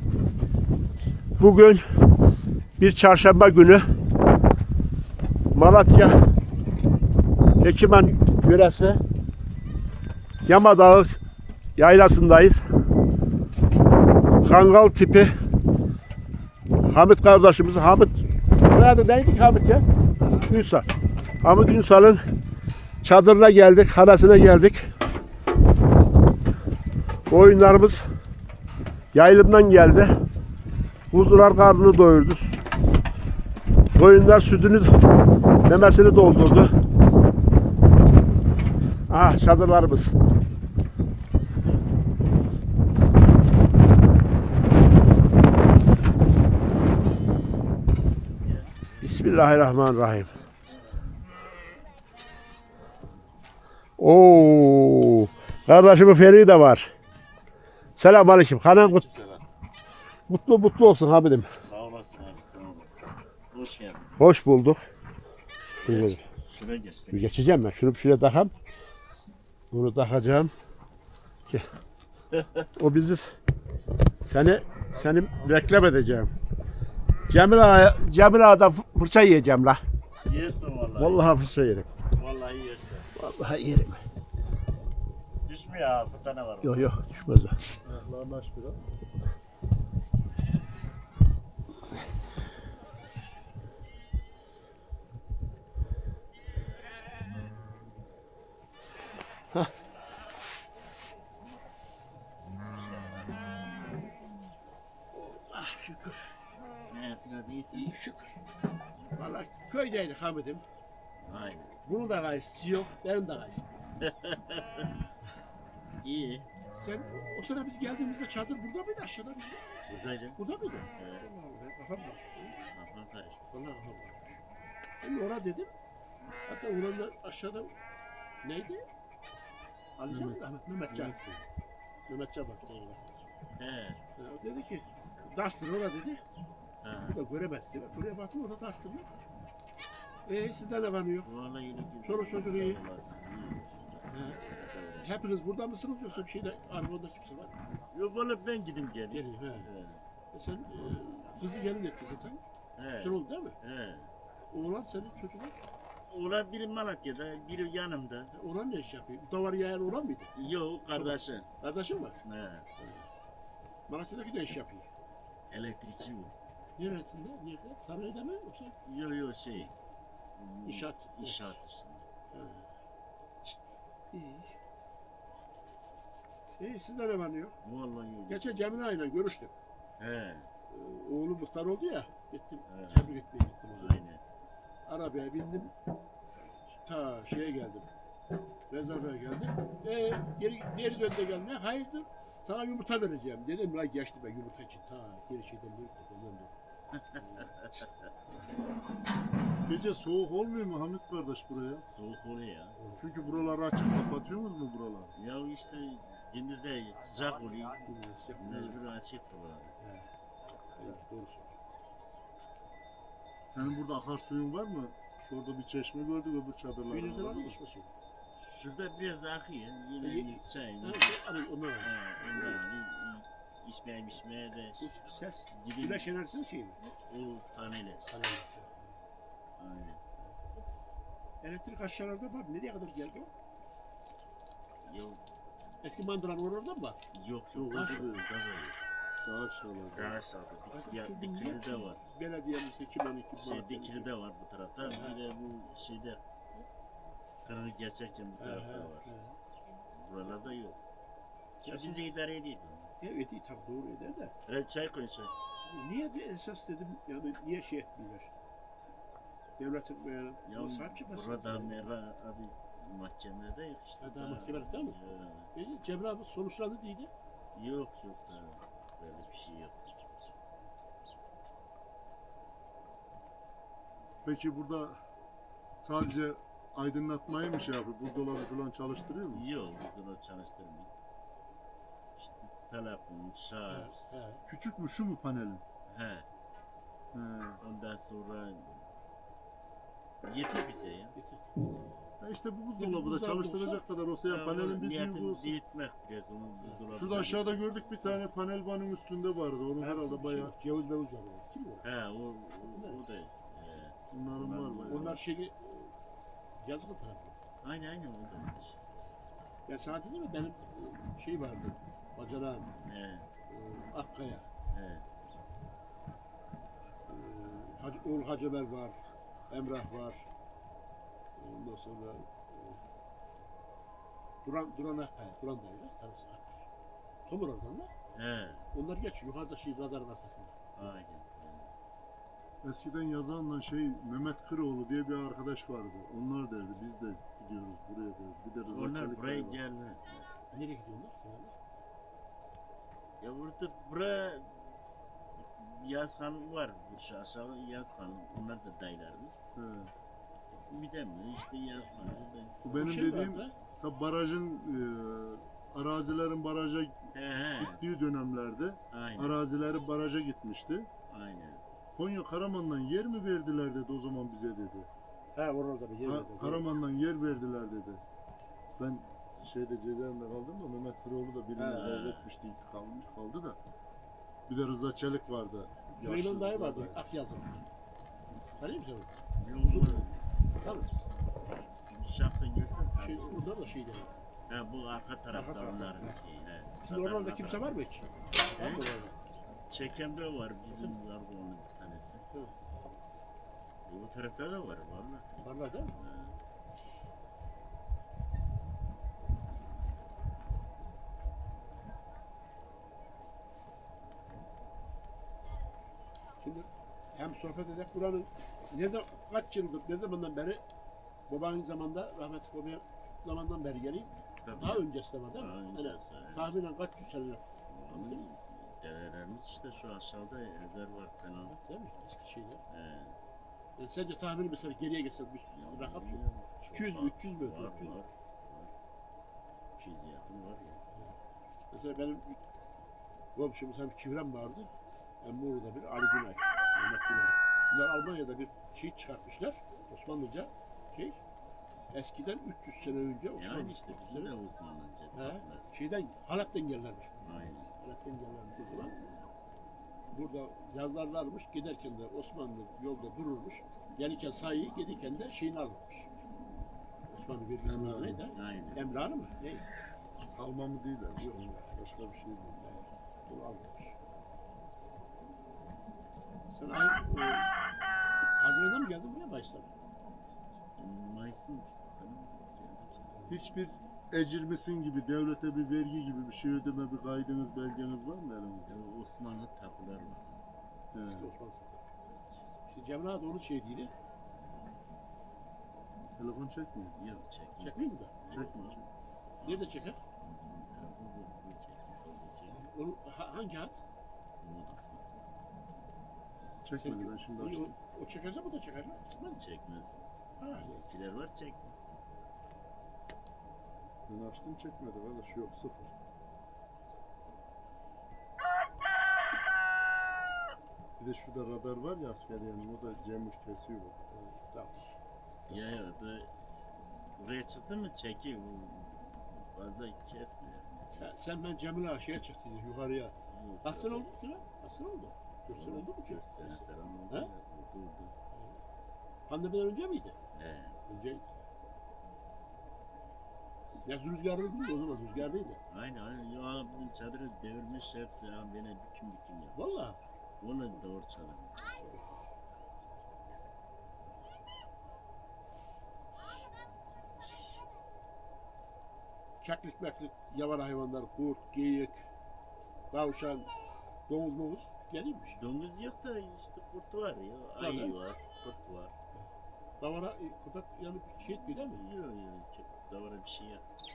Bugün bir çarşamba günü Malatya Hekiman yöresi Yamadağı yaylasındayız. Kangal tipi Hamit kardeşimiz Hamit Soyadı neydi Hamit ya? Ünsal. Hamit Ünsal'ın çadırına geldik, hanasına geldik. Oyunlarımız yaylımdan geldi. Kuzular karnını doyurdu. Koyunlar sütünü, memesini doldurdu. Ah çadırlarımız. Bismillahirrahmanirrahim. Oo, kardeşimin Feri de var. Selam aleyküm. Hanan kut, mutlu mutlu olsun Hamid'im. Sağ olasın abi sağ olasın. Hoş geldin. Hoş bulduk. Şöyle Geç. Şuraya geçtik. geçeceğim ben. Şunu şuraya takam. Bunu takacağım. Ki O bizi seni seni reklam edeceğim. Cemil Ağa, Cemil Ağa'da fı- fırça yiyeceğim la. Yersin vallahi. Vallahi fırça yerim. Vallahi yersin. Vallahi yerim. Düşmüyor bir tane var. Yok yok düşmez o. Lahmacun biraz. Ah şükür. Ne iyisin? İyi şükür. Vallahi köydeydik Hamid'im. Aynen. Bunun da gayesi yok, benim de gayesi yok. İyi. Sen o, sene biz geldiğimizde çadır burada mıydı aşağıda mıydı? Buradaydım. Burada mıydı? Evet. Allah Allah kafam karıştı. Kafam karıştı. Kafam karıştı. Ben orada dedim. Hatta oranlar aşağıda neydi? Ali Can, Ahmet Mehmetcan. Mehmetcan bak. He. Ha, O dedi ki Duster orada dedi. Ha. Bu da göremedi. dedi. Buraya baktım orada Duster yok. Eee sizden de var mı yok? Vallahi yine güzel. Çoluk çocuk iyi. He. Hepiniz burada mısınız yoksa bir şeyde arabada kimse var? Yok oğlum ben gidip geleyim. Geleyim he. E sen e, kızı gelin ettin zaten. He. Sen oldu değil mi? He. Oğlan senin çocuğun. Oğlan biri Malatya'da, biri yanımda. E, Oğlan ne iş yapıyor? Bu davar yayan oğlan mıydı? Yok kardeşim. Kardeşin var. He. Malatya'daki ne iş yapıyor? Elektrikçi mi? Neresinde? Nerede? Sarayda mı yoksa? Yok yok şey. İnşaat. İnşaat işte. İyi. İyi sizde ne var ne yok? Vallahi iyi. Geçen Cemile ile görüştüm. He. Ee, oğlu muhtar oldu ya. Gittim. Tebrik etmeye gittim o zaman. Aynen. Arabaya bindim. Ta şeye geldim. Rezervaya geldim. E, geri, geri döndü gelmeye. Hayırdır? Sana yumurta vereceğim. Dedim la geçti ben yumurta için. Ta geri şeyden büyük döndüm. Gece soğuk olmuyor mu Hamit kardeş buraya? Soğuk oluyor ya. Çünkü buraları açık kapatıyorsunuz mu buraları? Ya işte gündüzde sıcak oluyor. Bilmiyorum, sıcak mı? Mecbur açık buralar. Evet, doğru söylüyorsun. Senin burada akarsuyun var mı? Şurada bir çeşme gördük öbür çadırlarda. var mı içme suyu? Şurada biraz akıyor. Yemeğimiz, çayımız. Hani onlar var. ondan hani içmeye içmeye de Bu ses, gideyim. güneş enerjisinin şeyi mi? O paneler. Aynen. Elektrik aşağılarda var. Nereye kadar geldi o? Yok Eski mandıran oralarda mı var? yok yok. Orada var. Daha aşağılarda. Daha aşağıda. Başka Ya niye Dikili'de ki var. Belediyenin seçimleri ki Şey Dikili'de var bu tarafta. Bir de bu şeyde Kırılık gerçekten bu tarafta var. Buralarda yok. Ya bizi idare ediyor. Evet tabii doğru eder de. Red çay koy çay. Niye de esas dedim yani niye şey etmiyorlar? Devletin böyle Ya sahip çıkması. burada Merra abi mahkemede yok işte. Ha, daha mahkemede değil mi? Ya, E, Cemre abi sonuçlandı değildi. Yok yok da böyle bir şey yok. Peki burada sadece aydınlatmayı mı şey yapıyor? Buzdolabı falan çalıştırıyor mu? Yok biz onu çalıştırmıyor. İşte telefon, şarj. He, he. Küçük mü şu mu panelin? He. He. Ondan sonra yeter bize ya. Yeter. Ya işte bu buzdolabı da çalıştıracak kadar olsa ya Ya panelin bir büyüğü olsun. büyütmek biraz onun buzdolabı. Şurada aşağıda gördük bir tane panel vanın üstünde vardı. Onun herhalde bayağı Ceviz mevuz var. orada. Kim o? He o, o, o da. e, bunların var bayağı. Onlar şeyi yazılı tarafı. aynı aynı o da. Ben sana dedim mi benim e, şey vardı. Bacanağım, He, e, Akkaya, he. e, Hacı, oğul Hacemer var, Emrah var. Ondan sonra e, Duran, Duran Akkaya, Duran da öyle, tanısı Akkaya. Tomur oradan da. He, Onlar geç yukarıda şey radarın arkasında. aynen. Eskiden yazanla şey Mehmet Kıroğlu diye bir arkadaş vardı. Onlar derdi biz de gidiyoruz buraya derdi. Bir de Rıza Onlar Çelik buraya var. gelmez. Nereye gidiyorlar? Kenarda. Ya burada bura Yazhan var. Şu aşağı Yazhan. Onlar da dayılarımız. He. Bir de mi? İşte Yazhan. Bu benim Şey dediğim vardı, tabi barajın e, arazilerin baraja He he. gittiği dönemlerde Aynen. arazileri baraja gitmişti. Aynen. Konya Karaman'dan yer mi verdiler dedi o zaman bize dedi. He orada bir yer Ha, vardı. Karaman'dan yer verdiler dedi. Ben şeyde cezaevinde kaldım da Mehmet Kıroğlu da birini He. devretmişti kalmış kaldı da. Bir de Rıza Çelik vardı. Süleyman Yaşlı dayı Rıza vardı. dayı. Akyazı. Tanıyor musun? Yolunu Tanır. şahsen görsen Şey, tabii. onlar da şeyler. Ha, bu arka tarafta Arka tarafta. onların. he. Şimdi oralarda kimse var mı hiç? Var mı? Çekembe var bizim var bu onun bir tanesi. Evet. E, bu tarafta da var valla. Varlar değil mi? Şimdi hem sohbet edip buranın ne zaman kaç yıldır ne zamandan beri babanın zamanında rahmetli babaya zamandan beri geleyim. Daha öncesi de var değil mi? Daha Hani öncesi, evet. tahminen kaç yüz sene Onun dedelerimiz işte şu aşağıda evler var falan. değil mi? Eski şeyler. He. Yani sence tahmini mesela geriye gitsen bir rakam söyle. Çok 200 mü, var. 300 mü, Var 400 mü? var. var. 200 yakın var ya. Mesela benim komşumuz hem Kivrem vardı hem burada bir Ali Günay. Mehmet Günay. Bunlar Almanya'da bir şey çıkartmışlar. Osmanlıca şey. Eskiden 300 sene önce Osmanlı. Yani işte bizim de Osmanlıca. He, şeyden Halep'ten gelirlermiş. Aynen. Halep'ten gelirlermiş o zaman. Burada yazarlarmış giderken de Osmanlı yolda dururmuş. Gelirken sayıyı gelirken de şeyini alırmış. Osmanlı vergisini Emrahını. neydi? Aynen. Emrahını mı? Ne? Salma mı değil. Yok. Başka bir şey değil. Bunu almamış. Sen ay, e, Haziran'da mı geldin buraya Mayıs'ta mı? Mayıs'ın işte. Hiçbir ecir misin gibi devlete bir vergi gibi bir şey ödeme bir kaydınız belgeniz var mı elinizde? Ya Osmanlı tapular var. Eski Osmanlı. İşte Cemre da onun şey değil. Telefon çekmiyor. Yok çekmez. Çekmiyor mu da? Çekmiyor. çekmiyor. Nerede çeker? Onu, ha- hangi hat? Çekmedi ben şimdi o, açtım. o çekerse bu da çeker mi? Çekmez. Çekmez. Ha, Bizimkiler var çekmiyor. Ben açtım çekmedi valla şu yok sıfır. Bir de şurada radar var ya askeriyenin o da Cemil kesiyor. tamam. Ya ya da buraya çıktı mı çekiyor. Bu Fazla kesmiyor. Sen, sen ben Cemile Ağa şeye çıktın yukarıya. Kaç sene oldu ki lan? Kaç sene oldu? 4 sene oldu mu ki? Dört sene falan oldu. He? oldu. Pandemiden önce miydi? He. Önce. Ya rüzgarlı değil o zaman rüzgarlıydı. Aynen aynen. Ya bizim çadırı devirmiş hepsi. Ha beni büküm büküm yapmış. Valla. Onu doğru çadır. Çaklık meklik, yaban hayvanlar, kurt, geyik, tavşan, domuz mavuz geliymiş. Domuz yok da işte kurt var ya. Ayı Tabii. var, kurt var. Davara, e, köpek yani şey etmiyor değil mi? Yok yok çok davara bir şey yok.